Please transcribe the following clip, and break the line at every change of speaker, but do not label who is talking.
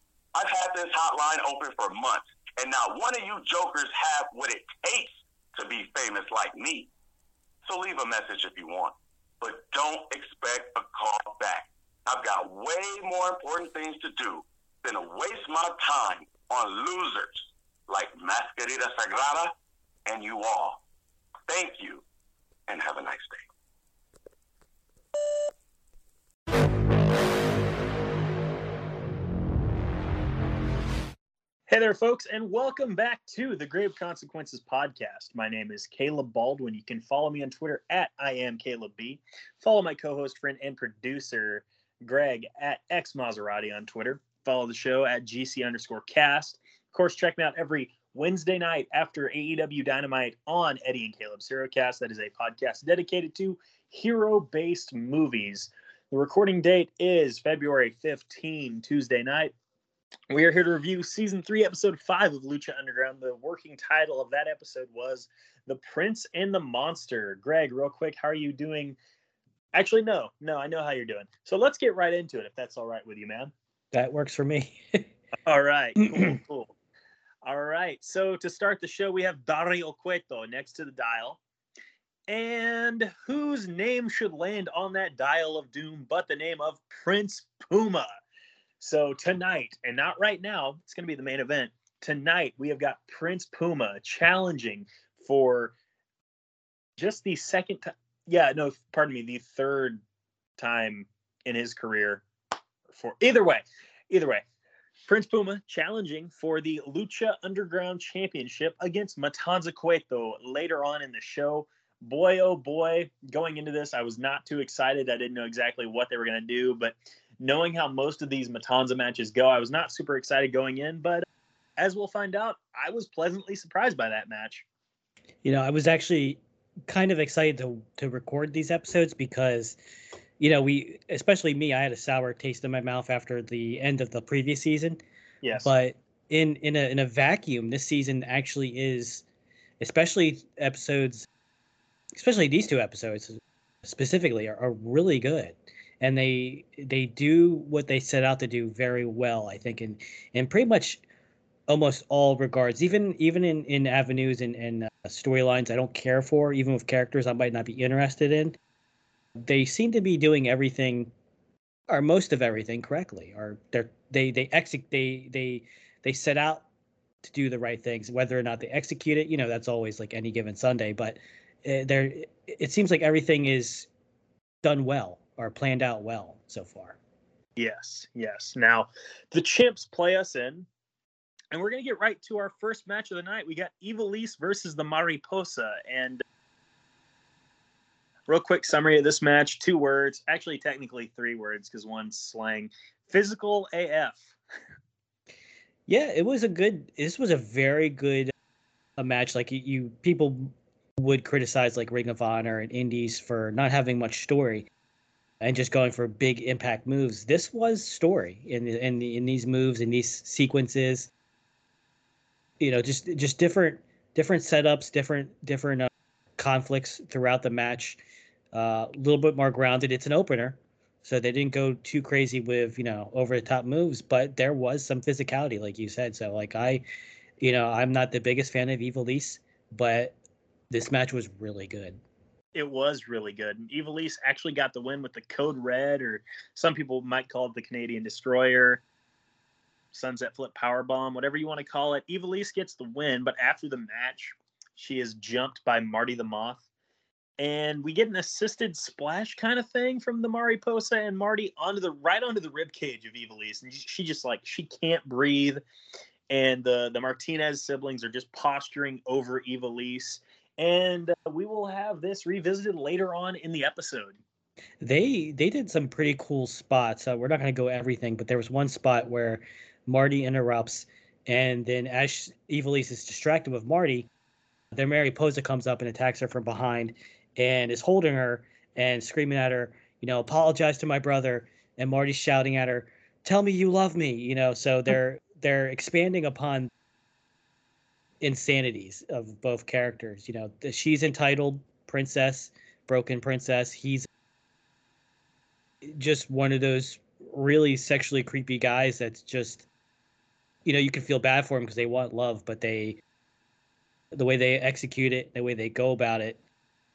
I've had this hotline open for months, and not one of you jokers have what it takes to be famous like me. So leave a message if you want, but don't expect a call back. I've got way more important things to do than to waste my time on losers like Mascarita Sagrada and you all. Thank you, and have a nice day.
Hey there, folks, and welcome back to the Grave Consequences podcast. My name is Caleb Baldwin. You can follow me on Twitter at I am Caleb B. Follow my co-host, friend, and producer Greg at X Maserati on Twitter. Follow the show at GC underscore cast. Of course, check me out every Wednesday night after AEW Dynamite on Eddie and Caleb's HeroCast. That is a podcast dedicated to hero-based movies. The recording date is February 15, Tuesday night. We are here to review season three, episode five of Lucha Underground. The working title of that episode was The Prince and the Monster. Greg, real quick, how are you doing? Actually, no, no, I know how you're doing. So let's get right into it if that's all right with you, man.
That works for me.
all right, cool, cool. All right, so to start the show, we have Dario Cueto next to the dial. And whose name should land on that dial of doom but the name of Prince Puma? So tonight, and not right now, it's going to be the main event. Tonight, we have got Prince Puma challenging for just the second time. Yeah, no, pardon me, the third time in his career. For either way, either way, Prince Puma challenging for the Lucha Underground Championship against Matanza Cueto later on in the show. Boy, oh boy, going into this, I was not too excited. I didn't know exactly what they were going to do, but knowing how most of these Matanza matches go, I was not super excited going in, but as we'll find out, I was pleasantly surprised by that match.
You know, I was actually kind of excited to to record these episodes because you know, we especially me, I had a sour taste in my mouth after the end of the previous season.
Yes.
But in in a in a vacuum, this season actually is especially episodes especially these two episodes specifically are, are really good and they they do what they set out to do very well i think in in pretty much almost all regards even even in in avenues and, and uh, storylines i don't care for even with characters i might not be interested in they seem to be doing everything or most of everything correctly or they're they they execute they they they set out to do the right things whether or not they execute it you know that's always like any given sunday but uh, there it seems like everything is done well or planned out well so far.
Yes, yes. Now, the chimps play us in, and we're going to get right to our first match of the night. We got Ivelisse versus the Mariposa. And real quick summary of this match two words, actually, technically three words because one's slang physical AF.
yeah, it was a good, this was a very good a match. Like you, you people would criticize like Ring of Honor and Indies for not having much story and just going for big impact moves. This was story in in the, in these moves in these sequences. You know, just just different different setups, different different uh, conflicts throughout the match. Uh, a uh, little bit more grounded. It's an opener, so they didn't go too crazy with you know over the top moves, but there was some physicality, like you said. So like I, you know, I'm not the biggest fan of Ivelisse, but this match was really good
it was really good. And Ivelisse actually got the win with the Code Red, or some people might call it the Canadian Destroyer, Sunset Flip Power Bomb, whatever you want to call it. Ivelisse gets the win, but after the match, she is jumped by Marty the Moth. And we get an assisted splash kind of thing from the Mariposa and Marty onto the right onto the rib cage of Ivelisse, and she just like she can't breathe. And the the Martinez siblings are just posturing over Ivelisse and uh, we will have this revisited later on in the episode.
They they did some pretty cool spots. Uh, we're not going to go everything, but there was one spot where Marty interrupts, and then as Ivelisse is distracted with Marty, then Mariposa comes up and attacks her from behind, and is holding her and screaming at her, you know, apologize to my brother. And Marty's shouting at her, "Tell me you love me," you know. So they're they're expanding upon insanities of both characters. You know, she's entitled princess, broken princess. He's just one of those really sexually creepy guys that's just you know you can feel bad for him because they want love but they the way they execute it the way they go about it